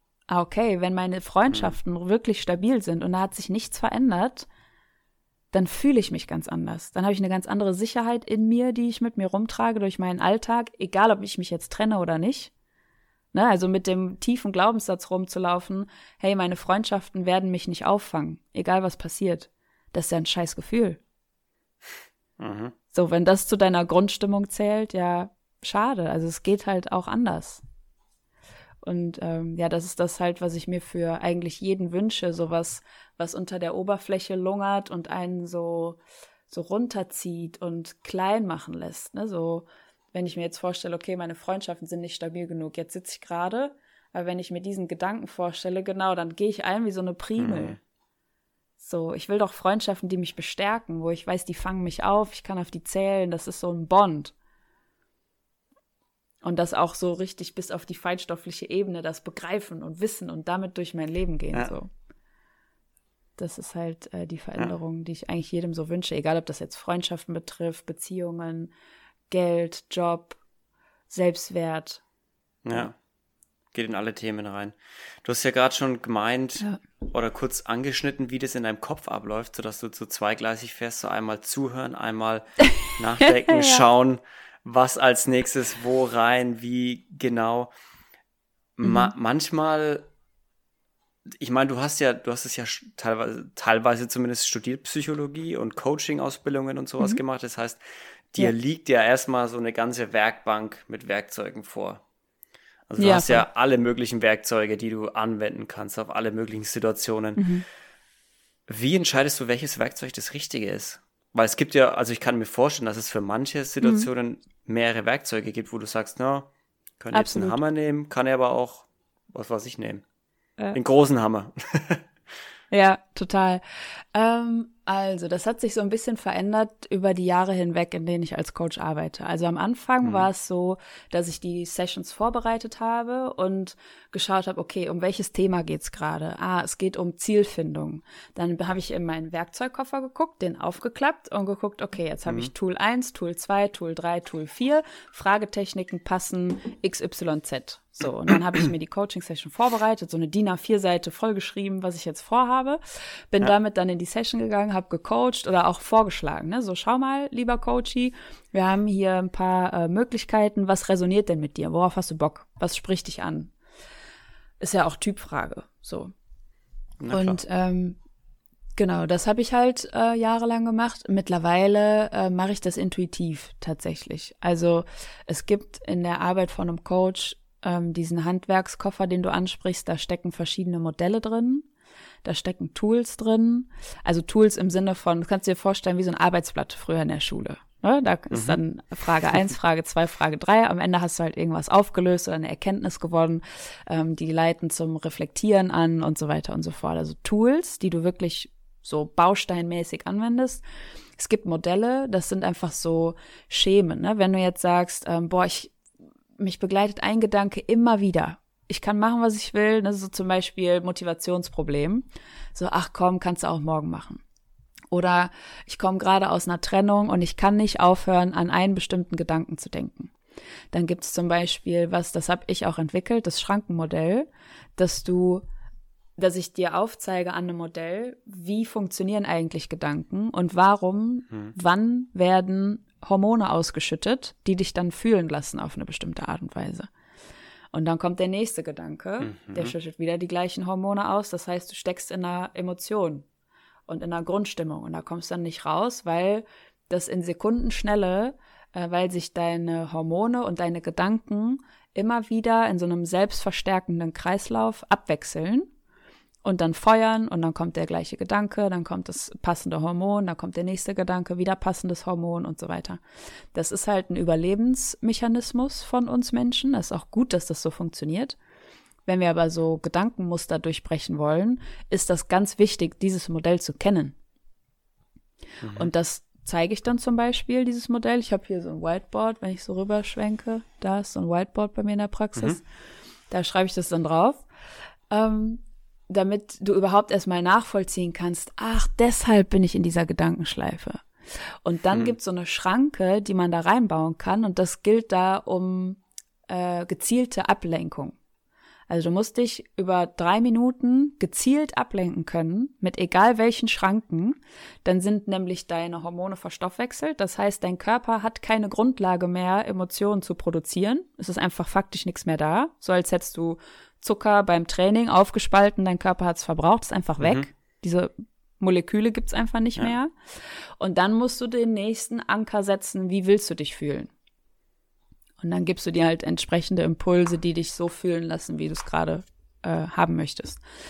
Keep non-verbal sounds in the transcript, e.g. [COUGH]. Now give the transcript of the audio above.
Ah, okay, wenn meine Freundschaften mhm. wirklich stabil sind und da hat sich nichts verändert, dann fühle ich mich ganz anders. Dann habe ich eine ganz andere Sicherheit in mir, die ich mit mir rumtrage durch meinen Alltag, egal ob ich mich jetzt trenne oder nicht. Ne, also mit dem tiefen Glaubenssatz rumzulaufen, hey, meine Freundschaften werden mich nicht auffangen, egal was passiert. Das ist ja ein scheiß Gefühl. Mhm. So, wenn das zu deiner Grundstimmung zählt, ja, schade. Also es geht halt auch anders. Und ähm, ja, das ist das halt, was ich mir für eigentlich jeden wünsche, sowas, was unter der Oberfläche lungert und einen so so runterzieht und klein machen lässt. Ne? So, wenn ich mir jetzt vorstelle, okay, meine Freundschaften sind nicht stabil genug, jetzt sitze ich gerade, aber wenn ich mir diesen Gedanken vorstelle, genau, dann gehe ich ein wie so eine Primel. Mhm. So, ich will doch Freundschaften, die mich bestärken, wo ich weiß, die fangen mich auf, ich kann auf die zählen, das ist so ein Bond. Und das auch so richtig bis auf die feinstoffliche Ebene, das begreifen und wissen und damit durch mein Leben gehen. Ja. So. Das ist halt äh, die Veränderung, ja. die ich eigentlich jedem so wünsche, egal ob das jetzt Freundschaften betrifft, Beziehungen, Geld, Job, Selbstwert. Ja, geht in alle Themen rein. Du hast ja gerade schon gemeint ja. oder kurz angeschnitten, wie das in deinem Kopf abläuft, sodass du so zweigleisig fährst, so einmal zuhören, einmal [LAUGHS] nachdenken, schauen, was als nächstes wo rein, wie genau. Ma mhm. manchmal ich meine, du hast ja, du hast es ja teilweise, teilweise zumindest studiert Psychologie und Coaching-Ausbildungen und sowas mhm. gemacht. Das heißt, dir ja. liegt ja erstmal so eine ganze Werkbank mit Werkzeugen vor. Also du ja, hast ja alle möglichen Werkzeuge, die du anwenden kannst auf alle möglichen Situationen. Mhm. Wie entscheidest du, welches Werkzeug das Richtige ist? Weil es gibt ja, also ich kann mir vorstellen, dass es für manche Situationen mhm. mehrere Werkzeuge gibt, wo du sagst, na, kann jetzt einen Hammer nehmen, kann er aber auch was weiß ich nehmen. Äh. Den großen Hammer. [LAUGHS] ja, total. Ähm, also, das hat sich so ein bisschen verändert über die Jahre hinweg, in denen ich als Coach arbeite. Also am Anfang mhm. war es so, dass ich die Sessions vorbereitet habe und geschaut habe, okay, um welches Thema geht's gerade? Ah, es geht um Zielfindung. Dann habe ich in meinen Werkzeugkoffer geguckt, den aufgeklappt und geguckt, okay, jetzt habe mhm. ich Tool 1, Tool 2, Tool 3, Tool 4, Fragetechniken passen XYZ. So, und dann habe ich mir die Coaching-Session vorbereitet, so eine DIN A4-Seite vollgeschrieben, was ich jetzt vorhabe. Bin ja. damit dann in die Session gegangen, habe gecoacht oder auch vorgeschlagen. Ne? So, schau mal, lieber Coachy, wir haben hier ein paar äh, Möglichkeiten. Was resoniert denn mit dir? Worauf hast du Bock? Was spricht dich an? Ist ja auch Typfrage. So. Und ähm, Genau, das habe ich halt äh, jahrelang gemacht. Mittlerweile äh, mache ich das intuitiv tatsächlich. Also es gibt in der Arbeit von einem Coach ähm, diesen Handwerkskoffer, den du ansprichst, da stecken verschiedene Modelle drin. Da stecken Tools drin. Also Tools im Sinne von, du kannst dir vorstellen, wie so ein Arbeitsblatt früher in der Schule. Ne? Da ist mhm. dann Frage eins, [LAUGHS] Frage zwei, Frage drei. Am Ende hast du halt irgendwas aufgelöst oder eine Erkenntnis gewonnen. Ähm, die leiten zum Reflektieren an und so weiter und so fort. Also Tools, die du wirklich so bausteinmäßig anwendest. Es gibt Modelle, das sind einfach so Schemen. Ne? Wenn du jetzt sagst, ähm, boah, ich mich begleitet ein Gedanke immer wieder. Ich kann machen, was ich will. Das ist so zum Beispiel Motivationsproblem. So, ach komm, kannst du auch morgen machen. Oder ich komme gerade aus einer Trennung und ich kann nicht aufhören, an einen bestimmten Gedanken zu denken. Dann gibt es zum Beispiel was, das habe ich auch entwickelt, das Schrankenmodell, dass du, dass ich dir aufzeige an einem Modell, wie funktionieren eigentlich Gedanken und warum, hm. wann werden Hormone ausgeschüttet, die dich dann fühlen lassen auf eine bestimmte Art und Weise. Und dann kommt der nächste Gedanke, mhm. der schüttet wieder die gleichen Hormone aus. Das heißt, du steckst in einer Emotion und in einer Grundstimmung und da kommst du dann nicht raus, weil das in Sekundenschnelle, äh, weil sich deine Hormone und deine Gedanken immer wieder in so einem selbstverstärkenden Kreislauf abwechseln und dann feuern und dann kommt der gleiche Gedanke, dann kommt das passende Hormon, dann kommt der nächste Gedanke, wieder passendes Hormon und so weiter. Das ist halt ein Überlebensmechanismus von uns Menschen. Das ist auch gut, dass das so funktioniert. Wenn wir aber so Gedankenmuster durchbrechen wollen, ist das ganz wichtig, dieses Modell zu kennen. Mhm. Und das zeige ich dann zum Beispiel, dieses Modell. Ich habe hier so ein Whiteboard, wenn ich so rüberschwenke. Da ist so ein Whiteboard bei mir in der Praxis. Mhm. Da schreibe ich das dann drauf. Ähm, damit du überhaupt erstmal nachvollziehen kannst, ach, deshalb bin ich in dieser Gedankenschleife. Und dann hm. gibt es so eine Schranke, die man da reinbauen kann und das gilt da um äh, gezielte Ablenkung. Also du musst dich über drei Minuten gezielt ablenken können, mit egal welchen Schranken. Dann sind nämlich deine Hormone verstoffwechselt. Das heißt, dein Körper hat keine Grundlage mehr, Emotionen zu produzieren. Es ist einfach faktisch nichts mehr da. So als hättest du Zucker beim Training aufgespalten, dein Körper hat es verbraucht, ist einfach weg. Mhm. Diese Moleküle gibt es einfach nicht ja. mehr. Und dann musst du den nächsten Anker setzen, wie willst du dich fühlen? Und dann gibst du dir halt entsprechende Impulse, die dich so fühlen lassen, wie du es gerade äh, haben möchtest.